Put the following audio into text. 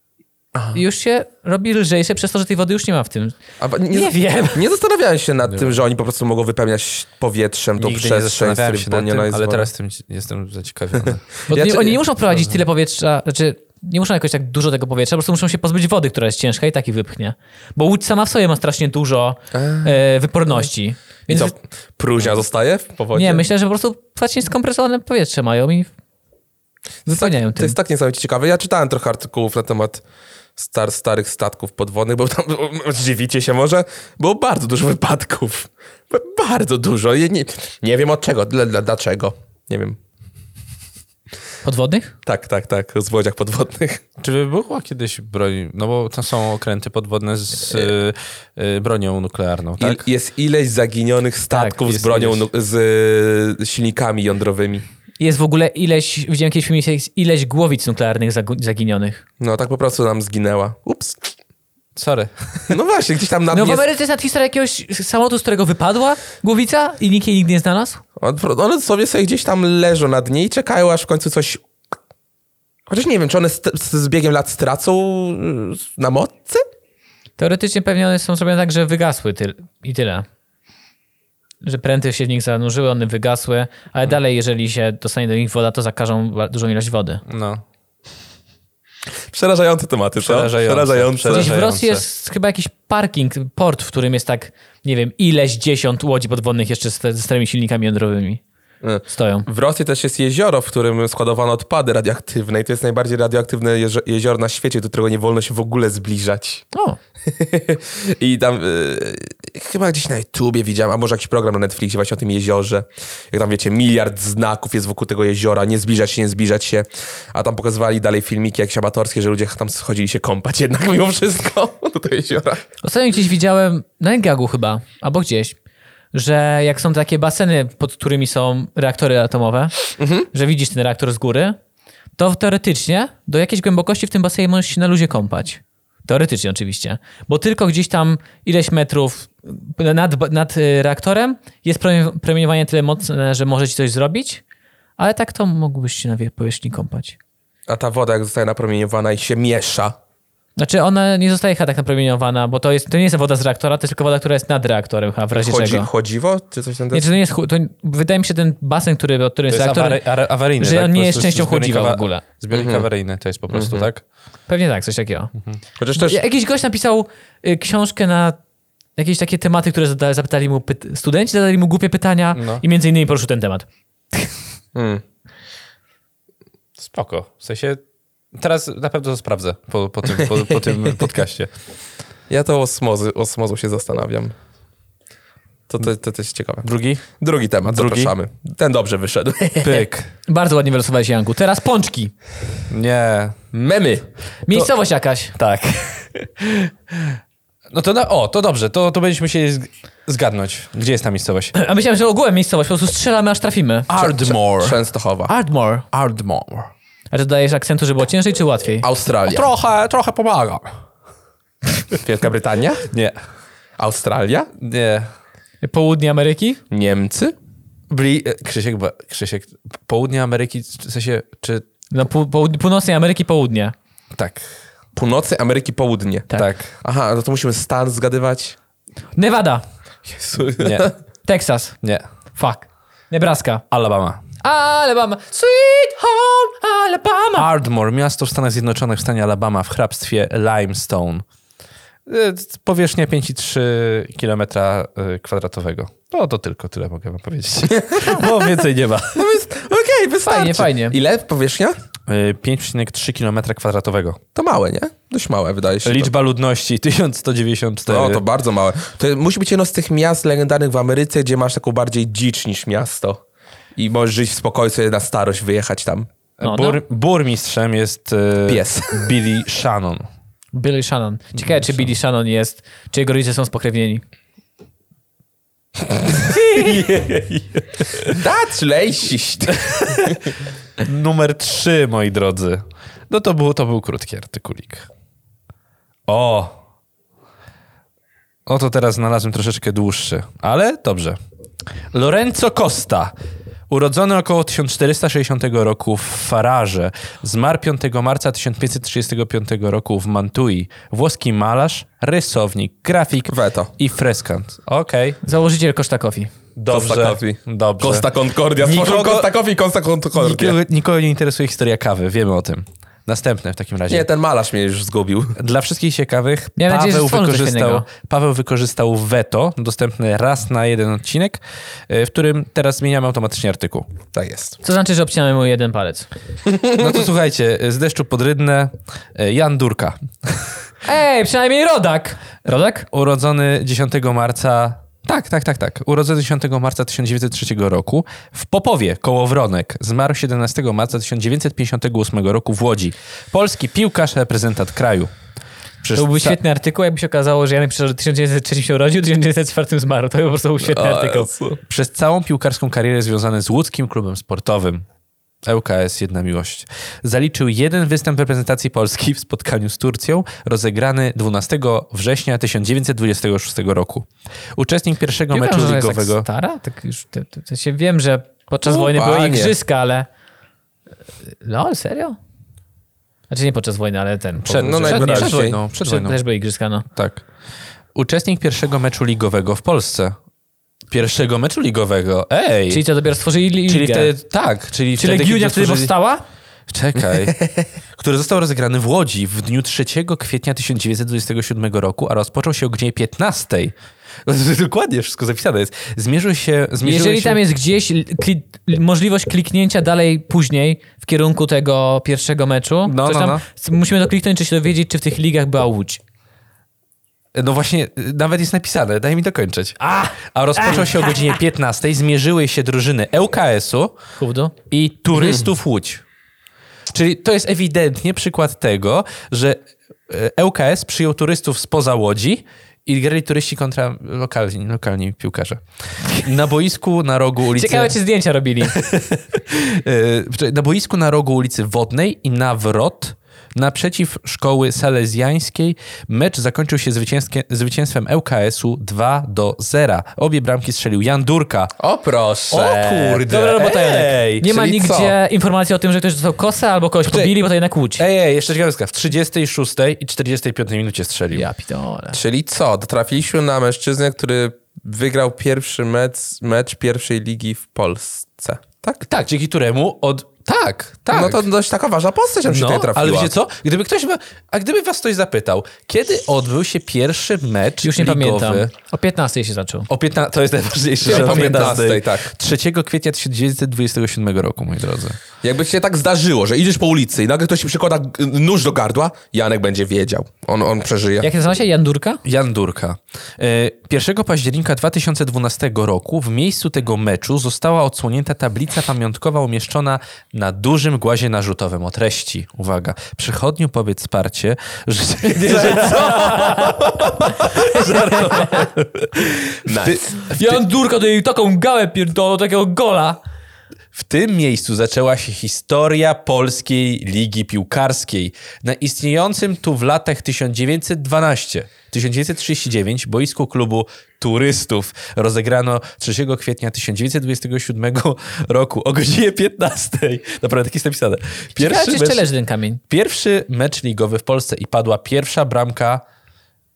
I już się robi lżejsze przez to, że tej wody już nie ma w tym. A wa- nie, Nie wiem. Nie zastanawiałem się nad tym, że oni po prostu mogą wypełniać powietrzem tą Nigdy nie przestrzeń, z zastanawiałem której się nad wypełniona tym, jest ale woda. teraz tym jestem zaciekawiony. Bo Ja nie, czy- oni nie muszą prowadzić tyle powietrza, znaczy nie muszą jakoś tak dużo tego powietrza, po prostu muszą się pozbyć wody, która jest ciężka i tak ich wypchnie. Bo łódź sama w sobie ma strasznie dużo e, wyporności. I Więc co, próżnia zostaje w powodzie? nie, myślę, że po prostu właśnie skompresowane powietrze mają i zasłaniają To tym. jest tak niesamowicie ciekawe. Ja czytałem trochę artykułów na temat star, starych statków podwodnych, bo tam, dziwicie się może, było bardzo dużo wypadków. Bardzo dużo. Ja nie, nie wiem od czego, dla, dla, dlaczego. Nie wiem. Podwodnych? Tak, tak, tak, z łodziach podwodnych. Czy by była kiedyś broń? No bo to są okręty podwodne z y, y, bronią nuklearną, tak? I, jest ileś zaginionych statków z jest bronią, ileś. nu- z y, silnikami jądrowymi. Jest w ogóle ileś, widziałem kiedyś w filmie, jest ileś głowic nuklearnych zagu- zaginionych. No tak po prostu nam zginęła. Ups. Sorry. No właśnie, gdzieś tam na No w mnie... Ameryce jest nad historia jakiegoś samolotu, z którego wypadła głowica i nikt jej nigdy nie znalazł? On- One sobie sobie gdzieś tam leżą na dnie i czekają, aż w końcu coś... Chociaż nie wiem, czy one z, z, z biegiem lat stracą y, na mocy? Teoretycznie pewnie one są zrobione tak, że wygasły tyl- i tyle. Że pręty się w nich zanurzyły, one wygasły, ale dalej, jeżeli się dostanie do nich woda, to zakażą ba- dużą ilość wody. No. Przerażające tematy, co? Przerażające, Przerażające. Gdzieś w przerażające. Rosji jest chyba jakiś parking, port, w którym jest tak, nie wiem, ileś dziesiąt łodzi podwodnych jeszcze z, te, ze starymi silnikami jądrowymi. E, stoją. W Rosji też jest jezioro, w którym składowano odpady radioaktywne i to jest najbardziej radioaktywne jezio- jezioro na świecie, do którego nie wolno się w ogóle zbliżać. O, I tam e, chyba gdzieś na YouTubie widziałem, a może jakiś program na Netflixie właśnie o tym jeziorze. Jak tam wiecie, miliard znaków jest wokół tego jeziora, nie zbliżać się, nie zbliżać się. A tam pokazywali dalej filmiki jakieś amatorskie, że ludzie tam schodzili się kąpać jednak mimo wszystko do tego jeziora. Ostatnio gdzieś widziałem, na Engagu chyba, albo gdzieś, że jak są takie baseny, pod którymi są reaktory atomowe, że widzisz ten reaktor z góry, to teoretycznie do jakiejś głębokości w tym basenie możesz się na luzie kąpać. Teoretycznie oczywiście. Bo tylko gdzieś tam ileś metrów nad, nad y, reaktorem jest promieni- promieniowanie tyle mocne, że może ci coś zrobić, ale tak to mógłbyś się na wie- powierzchni kąpać. A ta woda jak zostaje napromieniowana i się miesza, Znaczy ona nie zostaje chyba tak napromieniowana, bo to, jest, to nie jest woda z reaktora, to jest tylko woda, która jest nad reaktorem chyba, w razie chodzi, czego. chodziwo czy coś tam Nie, czy to nie jest, chu- to, wydaje mi się ten basen, który, od którym To jest jest reaktor, awary, ar- awaryjny, że tak? on Po nie prostu jest częścią zbiornik chłodziwa w awa- ogóle. Zbiornik awaryjny to jest po prostu, tak? Pewnie tak, coś takiego. Chociaż też Ja- Jakiś gość napisał y, książkę na jakieś takie tematy, które zada, zapytali mu pyt- studenci, zadali mu głupie pytania No. i między innymi poruszył ten temat. mm, Spoko. W sensie teraz na pewno to sprawdzę po, po, tym, po, po tym podcaście. ja to osmozy, osmozą się zastanawiam. To, to, to też ciekawe. Drugi? Drugi temat, Drugi? zapraszamy. Ten dobrze wyszedł. Pyk. Bardzo ładnie wylosowałeś, Janku. Teraz pączki. Nie. Memy. Miejscowość jakaś. Tak. No to na, o, to dobrze, to, to będziemy się zg- zgadnąć. Gdzie jest ta miejscowość? A myślałem, że ogółem miejscowość, po prostu strzelamy, aż trafimy. Ardmore. Częstochowa. Ardmore. Ardmore. A czy dodajesz akcentu, żeby było ciężej czy łatwiej? Australia. Trochę, trochę pomaga. Wielka Brytania? Nie. Australia? Nie. Południe Ameryki? Niemcy? Bli, e, Krzysiek, bo- Krzysiek, południe Ameryki, w sensie, czy... No, pół, pół, północnej Ameryki, południe. Tak, Północy Ameryki Południe. Tak. tak. Aha, no to musimy stan zgadywać. Nevada, Jezu. Nie, Texas, nie. fuck. Nebraska, Alabama. Alabama, sweet home Alabama. Ardmore, miasto w Stanach Zjednoczonych w stanie Alabama w hrabstwie Limestone. E, c- Powierzchnia 5,3 km e, kwadratowego. No to tylko tyle mogę wam powiedzieć. Bo więcej nie ma. No więc, okej, wystarczy. Fajnie, fajnie. Ile powierzchnia? E, 5,3 km kwadratowego. To małe, nie? Dość małe, wydaje się. Liczba ludności 1194. No, to bardzo małe. To musi być jedno z tych miast legendarnych w Ameryce, gdzie masz taką bardziej dzicz niż miasto. I możesz żyć w spokoju sobie na starość, wyjechać tam. No, E, Bur, burmistrzem jest e, Pies. Billy Shannon. Billy Shannon. Ciekawe, czy Billy Shannon jest, czy jego rodzice są spokrewnieni. That's racist. Numer 3, moi drodzy. No to był, to był krótki artykulik. O! Oto teraz znalazłem troszeczkę dłuższy, ale dobrze. Lorenzo Costa. Urodzony około 1460 roku w Fararze, zmarł 5 marca 1535 roku w Mantui. Włoski malarz, rysownik, grafik Weto. i freskant. Okej, Założyciel Koszta Coffee. dobrze. Coffee. Dobrze. Costa Concordia. Stworzył Nikogo- Costa Coffee i Costa Concordia. Nikogo, nikogo nie interesuje historia kawy, wiemy o tym. Następne w takim razie. Nie, ten malarz mnie już zgubił. Dla wszystkich ciekawych, Miałem Paweł, nadzieję, że stworzy coś wykorzystał, fajnego. Paweł wykorzystał weto, dostępny raz na jeden odcinek, e, w którym teraz zmieniamy automatycznie artykuł. Tak jest. Co znaczy, że obcinamy mu jeden palec. No to słuchajcie, e, z deszczu pod Rydnę, e, Jan Durka. Ej, przynajmniej rodak. Rodak? Urodzony 10 marca. Tak, tak, tak, tak. Urodzony 10 marca 1903 roku w Popowie koło Wronek. Zmarł 17 marca 1958 roku w Łodzi. Polski piłkarz, reprezentant kraju. Przecież To byłby ca- świetny artykuł, jakby się okazało, że Janek Przeżar w 1903 się urodził, w 1904 zmarł. To by po prostu był świetny artykuł. Przez całą piłkarską karierę związany z łódzkim klubem sportowym. ŁKS Jedna Miłość. Zaliczył jeden występ reprezentacji Polski w spotkaniu z Turcją, rozegrany 12 września 1926 roku. Uczestnik pierwszego Nie wiem, meczu że ona jest ligowego. No, Tak stara? Tak już, te, te, w sensie wiem, że podczas U, wojny były panie. igrzyska, ale... Lol, serio? Znaczy nie podczas wojny, ale ten... po- Przed, No, przed, przed, najwyraźniej. wojną, przed wojną. Też były igrzyska, no. Tak. Uczestnik pierwszego meczu ligowego w Polsce. Pierwszego meczu ligowego. Ej! Czyli to dopiero stworzyli ligę. czyli wtedy, tak, czyli, Czy wtedy, Legiunia kiedy wtedy stworzyli- powstała? Czekaj. Który został rozegrany w Łodzi w dniu 3 kwietnia 1927 roku, a rozpoczął się o godzinie 15. Dokładnie wszystko zapisane jest. Zmierzył się... Zmierzyły Jeżeli się... tam jest gdzieś l- kli- l- możliwość kliknięcia dalej później w kierunku tego pierwszego meczu, No, coś no, tam, no. c- musimy to kliknąć, czy się dowiedzieć, czy w tych ligach była Łódź. No właśnie, y, nawet jest napisane, daj mi dokończyć. A, a rozpoczął się o godzinie 15. Zmierzyły się drużyny E ŁKS-u Kurde. i turystów Łódź. Czyli to jest ewidentnie przykład tego, że e, ŁKS przyjął turystów spoza Łodzi i grali turyści kontra lokalni, lokalni piłkarze. Na boisku na rogu ulicy... Ciekawe, czy zdjęcia robili. E, poczekaj, Na boisku na rogu ulicy Wodnej i na wrot naprzeciw szkoły salezjańskiej mecz zakończył się zwycięskie- zwycięstwem ŁKS-u 2 do 0. Obie bramki strzelił Jan Durka. O proszę. Dobra robota, ej, Janek. Nie ma czyli nigdzie informacji o tym, że ktoś dostał kosa albo kogoś pobili, bo to jednak Łódź. Ej, ej, jeszcze ciekawostka. W 36 i 45 minucie strzelił. Ja pitole. Czyli co? Trafiliśmy na mężczyznę, który wygrał pierwszy mecz, mecz pierwszej ligi w Polsce. Tak? Tak, dzięki któremu od... Tak, tak. No to dość taka ważna postać, nam się tutaj no, trafiła. ale wiecie co? Gdyby ktoś... wa- A gdyby was ktoś zapytał, kiedy odbył się pierwszy mecz Już nie ligowy? pamiętam. O 15 się zaczął. O 15, to jest najważniejsze. Czyli że o o 15, 15, tak. 3 kwietnia 1927 roku, moi drodzy. Jakby ci się tak zdarzyło, że idziesz po ulicy i nagle ktoś ci przykłada g- nóż do gardła, Janek będzie wiedział. On, on przeżyje. Jak nazywa się? Jandurka? Jan Durka. E, 1 października 2012 roku w miejscu tego meczu została odsłonięta tablica pamiątkowa umieszczona na dużym głazie narzutowym o treści. Uwaga. Przychodniu powiedz wsparcie, że... Nie, że co? Nice. Jandurka to jej taką gałę pierdolą, takiego gola. W tym miejscu zaczęła się historia polskiej ligi piłkarskiej. Na istniejącym tu w latach 1912-1939 boisku klubu turystów rozegrano 3 kwietnia 1927 roku o godzinie 15. Naprawdę, tak jest napisane. Ciekawe, czy Pierwszy jeszcze mecz, leży ten kamień. pierwszy mecz ligowy w Polsce i padła pierwsza bramka